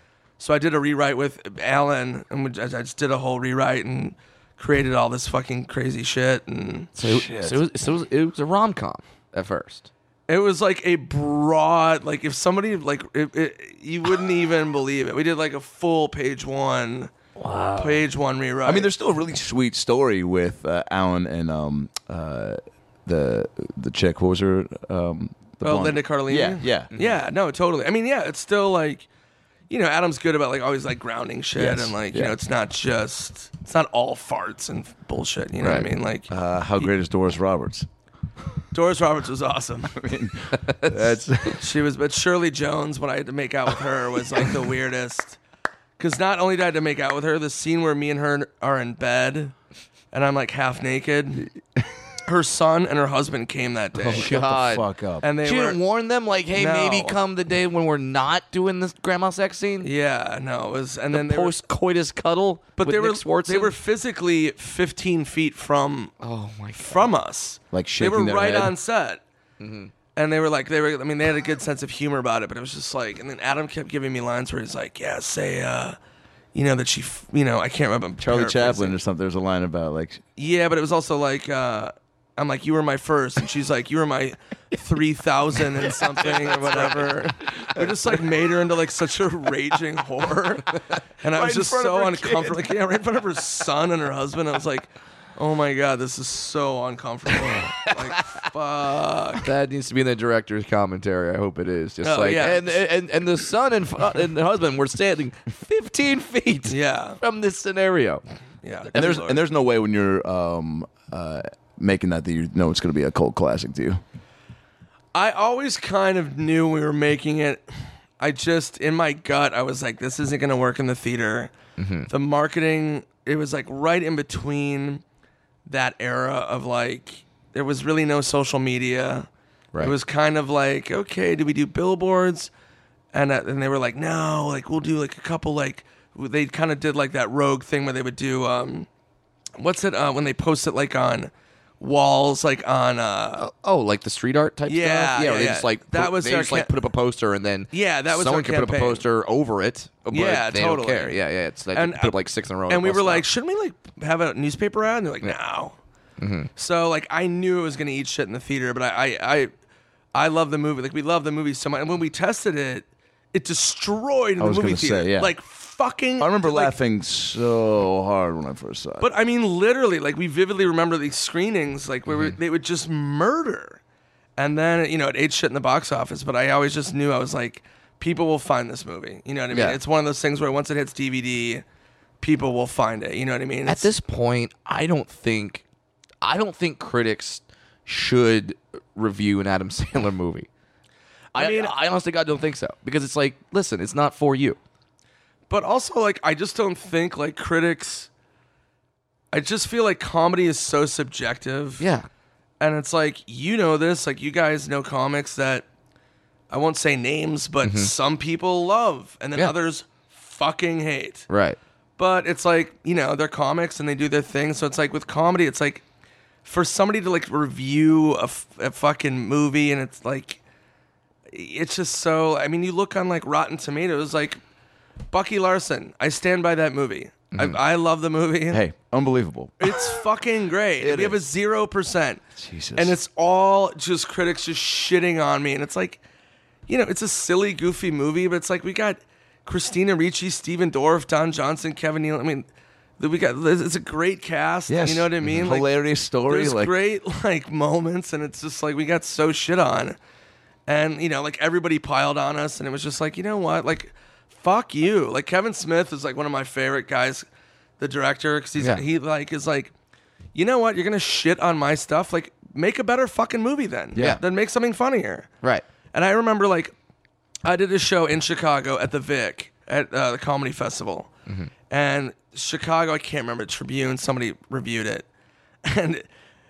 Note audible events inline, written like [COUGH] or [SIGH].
So I did a rewrite with Alan, and we, I I just did a whole rewrite and created all this fucking crazy shit. And So, it- so, it, was, so it, was, it was a rom com at first. it was like a broad, like if somebody like it, it, [LAUGHS] you wouldn't even believe it. We did like a full page one, wow. page one rewrite. I mean, there's still a really sweet story with uh, Alan and um, uh, the the chick. What was her? Um, the Oh, blonde- Linda Carlini. Mm-hmm. Yeah, yeah. yeah. No, totally. I mean, yeah, it's still like, you know, Adam's good about like always like grounding shit Yes, and like you yeah. know, it's not just it's not all farts and bullshit. You know what I Right. mean? Like Uh, how great is Doris Roberts? Doris Roberts was awesome. [LAUGHS] [LAUGHS] That's She was, but Shirley Jones, when I had to make out with her, was like the weirdest. Because not only did I have to make out with her, the scene where me and her are in bed and I'm like half naked, her son and her husband came that day. God. fuck up. And they Oh, She were. didn't warn them, like, hey, No. maybe come the day when we're not doing this grandma sex scene? yeah, no, it was. And then they were. Post coitus cuddle? But with they Nick were Swartzen? they were physically 15 feet from Oh, my God. from us. Like they were shaking their right head. on set. And they were like, they were. I mean, they had a good sense of humor about it, but it was just like. And then Adam kept giving me lines where he's like, "Yeah, say, uh, you know that she, f- you know, I can't remember." I'm Charlie paraphrasing. Chaplin or something. There's a line about like [LAUGHS] Yeah, but it was also like, uh, I'm like, "You were my first. and she's like, "You were my three thousand [LAUGHS] and something or whatever." We just like made her into like such a raging whore, and I was in just front of her so uncomfortable. Like, yeah, right in front of her son and her husband. I was like. Oh my god, this is so uncomfortable. like, fuck. That needs to be in the director's commentary. I hope it is. Just Oh, like yeah. and, and and the son and fa- and the husband were standing 15 feet Yeah, from this scenario. yeah. and there's and there's no way when you're um, uh, making that that you know it's going to be a cult classic to you. I always kind of knew we were making it. I just in my gut, I was like, this isn't gonna work in the theater. The marketing, it was like right in between that era of like there was really no social media. Right. It was kind of like, okay, do we do billboards? And uh, and they were like, no, like we'll do like a couple like they kind of did like that rogue thing where they would do um, what's it uh, when they post it like on walls like on uh Oh, like the street art type Yeah, stuff. yeah, yeah. They yeah. just like That put, was they their just like cam- put up a poster and then Yeah, that was someone their can put up a campaign. poster over it. But Yeah, they Don't totally. care. Yeah, yeah. It's like And- put up like six in a row. at a and we bus were stop. like, shouldn't we like have a newspaper ad? And they're like, no. Mm-hmm. So like, I knew it was gonna eat shit in the theater, but I, I, I, I love the movie. Like, we love the movie so much. And when we tested it, it destroyed in the was movie gonna say, theater. yeah. Like fucking. I remember like, laughing so hard when I first saw it. But I mean, literally, like we vividly remember these screenings, like where Mm-hmm. we, they would just murder, and then you know it ate shit in the box office. But I always just knew I was like, people will find this movie. You know what I mean? Yeah. It's one of those things where once it hits DVD, people will find it. You know what I mean? at It's- this point, I don't think I don't think critics should review an Adam [LAUGHS] Sandler movie. I, mean- mean, I honestly God don't think so because it's like, listen, it's not for you. but also like I just don't think like critics. I just feel like comedy is so subjective. Yeah, and it's like you know this, like you guys know comics that I won't say names, but some people love and then Mm-hmm. Yeah. others fucking hate. right. But it's like you know they're comics and they do their thing, so it's like with comedy, it's like for somebody to like review a, f- a fucking movie and it's like it's just so i mean you look on like rotten tomatoes like bucky larson i stand by that movie I, I love the movie [LAUGHS] hey, unbelievable! it's fucking great we have a zero percent Jesus. and it's all just critics just shitting on me and it's like you know it's a silly goofy movie but it's like we got christina ricci steven dorff don johnson kevin neal i mean we got it's a great cast Yes. Mm-hmm. you know what i mean Like, Hilarious story. there's Like great [LAUGHS] like moments, and it's just like we got so shit on, and you know, like everybody piled on us, and it was just like, you know what, like, fuck you. Like Kevin Smith is like one of my favorite guys, the director, because he's Yeah. he like is like, you know what? You're gonna shit on my stuff. Like, make a better fucking movie then. Yeah. Then make something funnier. Right. And I remember like I did a show in Chicago at the Vic at uh, the comedy festival, and Chicago. I can't remember Tribune. Somebody reviewed it, [LAUGHS] and